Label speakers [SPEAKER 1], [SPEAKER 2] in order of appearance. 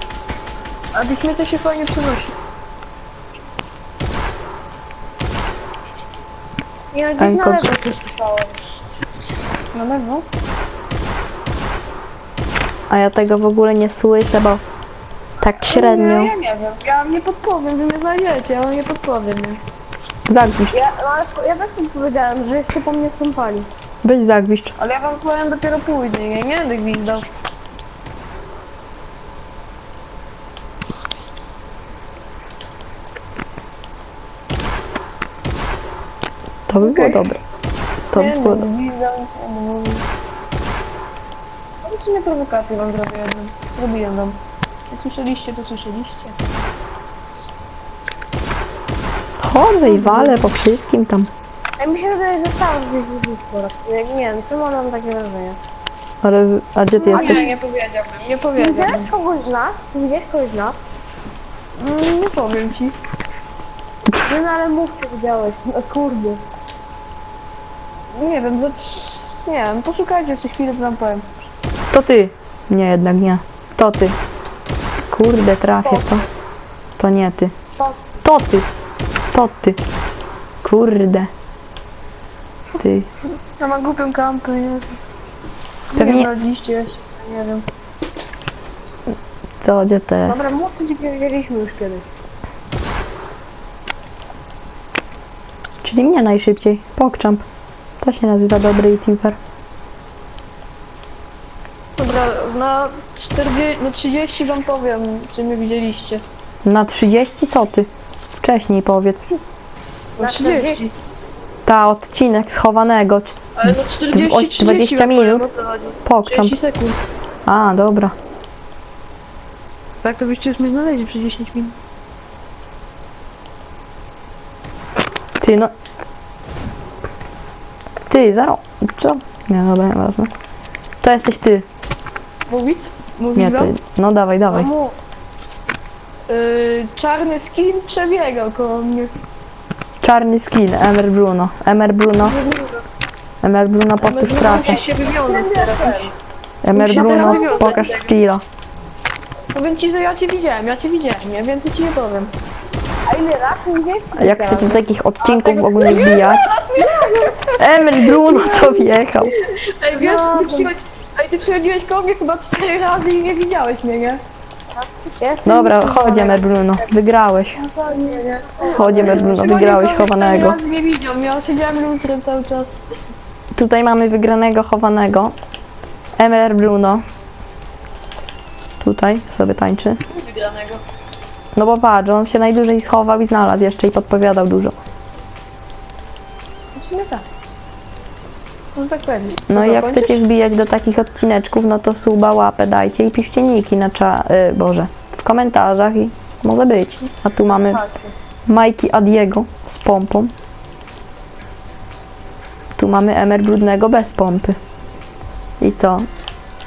[SPEAKER 1] A tych śmieci się fajnie przenosi.
[SPEAKER 2] No gdzieś na lewo coś pisałem.
[SPEAKER 1] Na pewno?
[SPEAKER 3] A ja tego w ogóle nie słyszę, bo tak średnio.
[SPEAKER 1] Ja, ja nie wiem. Ja wam nie podpowiem, wy mnie znajdziecie, ja wam nie podpowiem. Nie?
[SPEAKER 3] Zagwiszcz,
[SPEAKER 2] Ja, no, ale ja też tu powiedziałem, że jeszcze po mnie stąpali.
[SPEAKER 3] weź zagwiszcz.
[SPEAKER 1] Ale ja wam powiem dopiero później, ja nie będę gwizdał.
[SPEAKER 3] To by było
[SPEAKER 1] Okej.
[SPEAKER 3] dobre. To by
[SPEAKER 1] nie
[SPEAKER 3] było
[SPEAKER 1] będę
[SPEAKER 3] dobre.
[SPEAKER 1] gwizdał, nie będę mówił. No w sumie prowokację wam zrobię jedną. Zrobiłem wam. Jak słyszeliście, to słyszeliście.
[SPEAKER 3] chodzę i walę po wszystkim tam.
[SPEAKER 2] A mi się wydaje, że stał gdzieś w Discord. Jak nie wiem, czemu mam takie wrażenie?
[SPEAKER 3] Ale, a gdzie ty
[SPEAKER 1] Nie,
[SPEAKER 3] jesteś?
[SPEAKER 1] nie powiedziałbym, nie
[SPEAKER 2] Ty
[SPEAKER 1] powiedziałbym.
[SPEAKER 2] widziałeś kogoś z nas? Ty widziałeś kogoś z nas?
[SPEAKER 1] Mm, Nie powiem ci.
[SPEAKER 2] Nie no ale mów, czy widziałeś. No kurde.
[SPEAKER 1] Nie wiem, za trz- nie wiem, poszukajcie jeszcze chwilę, to wam powiem.
[SPEAKER 3] To ty. Nie, jednak nie. To ty. Kurde, trafię to. To nie ty.
[SPEAKER 2] To.
[SPEAKER 3] Ty. To ty. Kurde. Ty.
[SPEAKER 1] Ja mam głupią kampę, nie
[SPEAKER 3] Pewnie-
[SPEAKER 1] Nie wiem.
[SPEAKER 3] Co, gdzie to jest?
[SPEAKER 2] Dobra, mów, co ci powiedzieliśmy już kiedyś.
[SPEAKER 3] Czyli mnie najszybciej. Pokczamp. To się nazywa dobry youtuber.
[SPEAKER 1] Dobra, na 40, na 30 wam powiem, czy mnie widzieliście.
[SPEAKER 3] Na 30 co ty? Wcześniej powiedz.
[SPEAKER 1] Na 30.
[SPEAKER 3] Ta odcinek schowanego. c-
[SPEAKER 1] Ale na 40,
[SPEAKER 3] Dw-
[SPEAKER 1] 30
[SPEAKER 3] 20
[SPEAKER 1] wam powiem,
[SPEAKER 3] minut?
[SPEAKER 1] o co chodzi.
[SPEAKER 3] Pokczamp.
[SPEAKER 1] 30 sekund.
[SPEAKER 3] A, dobra.
[SPEAKER 1] Tak to byście już mnie znaleźli przez 10 minut.
[SPEAKER 3] Ty no. Ty, zaro. Co? Nie, dobra, nieważne. To jesteś ty.
[SPEAKER 1] Mówić? Mówić
[SPEAKER 3] Nie,
[SPEAKER 1] wam?
[SPEAKER 3] No dawaj, dawaj.
[SPEAKER 1] Mów. Yy, czarny skin przebiegał koło mnie.
[SPEAKER 3] Czarny skin, Emer Bruno. Emer Bruno. Emer Bruno, powtórz trasę.
[SPEAKER 1] Musi się wywiązać teraz.
[SPEAKER 3] Emer Bruno,
[SPEAKER 1] wywiązać.
[SPEAKER 3] pokaż skilla.
[SPEAKER 1] Powiem ci, że ja cię widziałem, ja cię widziałem, ja więcej ci nie powiem.
[SPEAKER 2] A ile lat nie widziałeś?
[SPEAKER 3] A jak chcecie do takich odcinków w ogóle wbijać? Emer Bruno to wjechał.
[SPEAKER 1] Ej, wiesz,
[SPEAKER 2] No,
[SPEAKER 1] ty. Ej, ty przychodziłeś koło mnie chyba cztery razy i nie widziałeś mnie, nie?
[SPEAKER 2] Jestem
[SPEAKER 3] Dobra, chodź Emer Bruno. Wygrałeś. Chodź Emer Bruno, wygrałeś
[SPEAKER 1] koło mnie,
[SPEAKER 3] chowanego.
[SPEAKER 1] cztery razy nie widział mnie, ja siedziałem lustrem cały czas.
[SPEAKER 3] Tutaj mamy wygranego chowanego. Emer Bruno. Tutaj sobie tańczy.
[SPEAKER 1] Wygranego.
[SPEAKER 3] No bo patrz, on się najdłużej schował i znalazł jeszcze i podpowiadał dużo.
[SPEAKER 1] Powiedzieć.
[SPEAKER 3] No i jak
[SPEAKER 1] kończysz?
[SPEAKER 3] chcecie wbijać do takich odcineczków, no to suba, łapę dajcie i piszcie niki na cza... Y, Boże, w komentarzach i może być. A tu mamy Majki Adiego z pompą. Tu mamy Emer Brudnego bez pompy. I co?